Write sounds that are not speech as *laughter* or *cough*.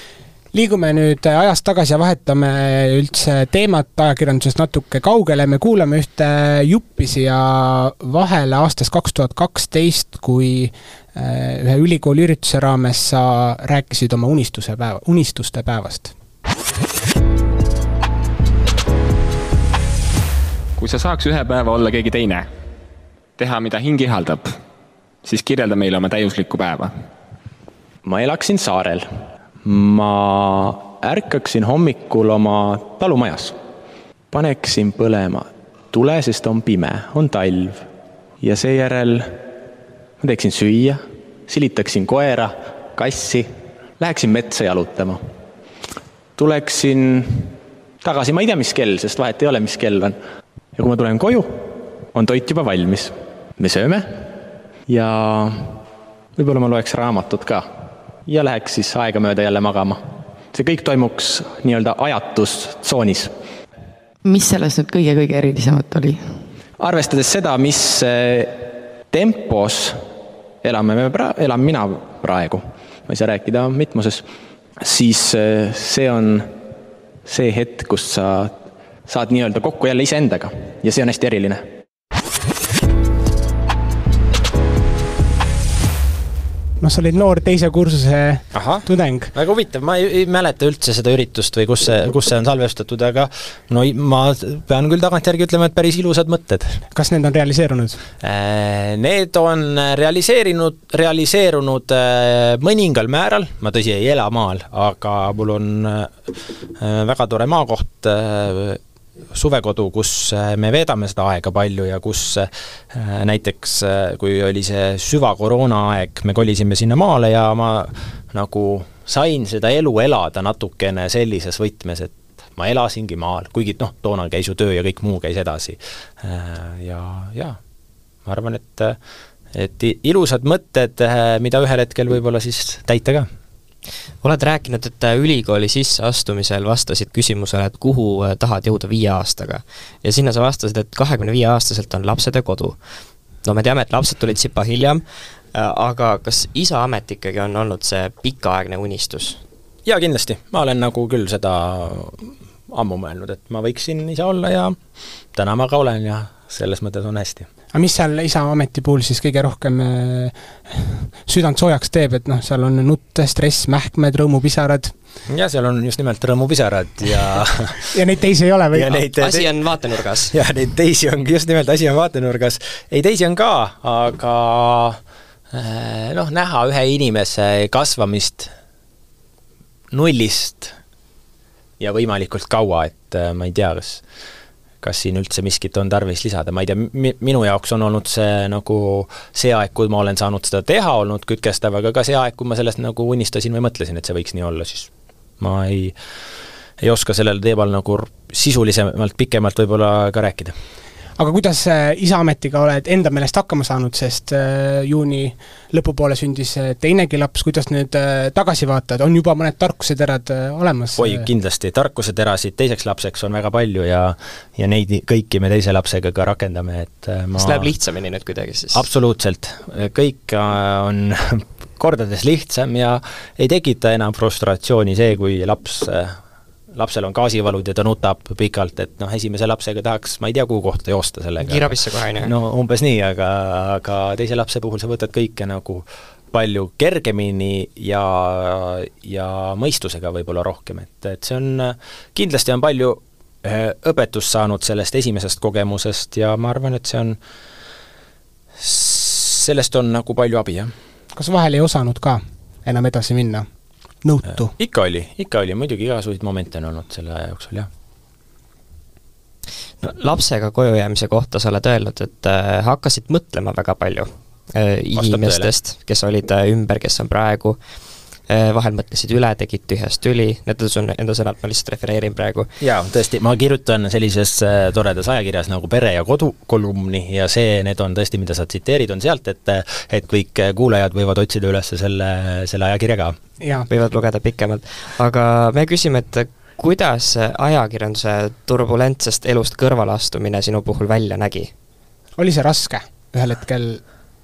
liigume nüüd ajas tagasi ja vahetame üldse teemat ajakirjandusest natuke kaugele, me kuulame ühte juppi siia vahele aastast kaks tuhat kaksteist, kui äh, ühe ülikooli ürituse raames sa rääkisid oma unistuse päeva, unistuste päevast. kui sa saaks ühe päeva olla keegi teine, teha, mida hing ihaldab, siis kirjelda meile oma täiuslikku päeva. ma elaksin saarel ma ärkaksin hommikul oma talumajas, paneksin põlema tule, sest on pime, on talv ja seejärel ma teeksin süüa, silitaksin koera, kassi, läheksin metsa jalutama. tuleksin tagasi, ma ei tea, mis kell, sest vahet ei ole, mis kell on. ja kui ma tulen koju, on toit juba valmis. me sööme ja võib-olla ma loeks raamatut ka ja läheks siis aegamööda jälle magama. see kõik toimuks nii-öelda ajatustsoonis. mis selles nüüd kõige-kõige erilisemat oli? arvestades seda, mis eh, tempos elame me pra-, elan mina praegu, ma ei saa rääkida mitmuses, siis eh, see on see hetk, kus sa saad nii-öelda kokku jälle iseendaga ja see on hästi eriline no olemas, olid noor teise kursuse ahah, tudeng. väga huvitav, ma ei, ei mäleta üldse seda üritust või kus see, kus see on salvestatud, aga no ma pean küll tagantjärgi ütlema, et päris ilusad mõtted. kas need on realiseerunud? Äh, Need on realiseerinud, realiseerunud äh, mõningal määral, ma tõsi ei ela maal, aga mul on äh, väga tore maakoht, suvekodu, kus äh, me veedame seda aega palju ja kus äh, näiteks, äh, kui oli see süvakoroona aeg, me kolisime sinna maale ja ma nagu sain seda elu elada natukene sellises võtmes, et ma elasingi maal, kuigi noh, toona käis ju töö ja kõik muu käis edasi. Ja, ja ma arvan, et, et ilusad mõtted, mida ühel hetkel võib-olla siis täita ka oled rääkinud, et äh, ülikooli sisseastumisel vastasid küsimusele, et kuhu äh, tahad jõuda viie aastaga. ja sinna sa vastasid, et kahekümne viie aastaselt on lapsed ja kodu. no me teame, et lapsed tulid sipa hiljem, aga kas isa amet ikkagi on olnud see pikaaegne unistus? jaa, kindlasti, ma olen nagu küll seda ammu mõelnud, et ma võiksin ise olla ja täna ma ka olen ja selles mõttes on hästi. aga mis seal isa ameti puhul siis kõige rohkem äh, südant soojaks teeb, et noh, seal on nutt, stress, mähkmed, rõõmupisarad ja seal on just nimelt rõõmupisarad ja *laughs* ja neid teisi ei ole või? ja neid asi on vaatenurgas. *laughs* ja neid teisi ongi, just nimelt, asi on vaatenurgas. ei, teisi on ka, aga äh, noh, näha ühe inimese kasvamist nullist ja võimalikult kaua, et äh, ma ei tea, kas kas siin üldse miskit on tarvis lisada, ma ei tea, mi-, minu jaoks on olnud see nagu see aeg, kui ma olen saanud seda teha, olnud kütkestav, aga ka see aeg, kui ma sellest nagu unistasin või mõtlesin, et see võiks nii olla, siis ma ei, ei oska sellel teemal nagu sisulisemalt, pikemalt võib-olla ka rääkida. Aga kuidas äh, isa ametiga oled enda meelest hakkama saanud, sest äh, juuni lõpupoole sündis äh, teinegi laps, kuidas nüüd tagasi vaatad, on juba mõned tarkuseterad olemas? oi, kindlasti, tarkuseterasid teiseks lapseks on väga palju ja ja neid kõiki me teise lapsega ka rakendame, et ma kas läheb lihtsamini nüüd kuidagi siis? absoluutselt, kõik on *laughs* kordades lihtsam ja ei tekita enam frustratsiooni see, kui laps, lapsel on gaasivalud ja ta nutab pikalt, et noh, esimese lapsega tahaks, ma ei tea, kuhu kohta joosta sellega. kiirabisse kohe, on ju? no umbes nii, aga, aga teise lapse puhul sa võtad kõike nagu palju kergemini ja, ja mõistusega võib-olla rohkem, et, et see on, kindlasti on palju eh, õpetust saanud sellest esimesest kogemusest ja ma arvan, et see on, sellest on nagu palju abi, jah. kas vahel ei osanud ka enam edasi minna? Nõutu? ikka oli, ikka oli, muidugi igasuguseid momente on olnud selle aja jooksul, jah. no lapsega koju jäämise kohta sa oled öelnud, et äh, hakkasid mõtlema väga palju äh, inimestest, kes olid äh, ümber, kes on praegu äh,, vahel mõtlesid üle, tegid tühjast tüli, need on su enda sõnad, ma lihtsalt refereerin praegu. jaa, tõesti, ma kirjutan sellises äh, toredas ajakirjas nagu Pere ja kodu kolumni ja see, need on tõesti, mida sa tsiteerid, on sealt, et et kõik kuulajad võivad otsida üles selle, selle ajakirja ka. jaa. võivad lugeda pikemalt. aga me küsime, et kuidas ajakirjanduse turbulentsest elust kõrvaleastumine sinu puhul välja nägi? oli see raske ühel hetkel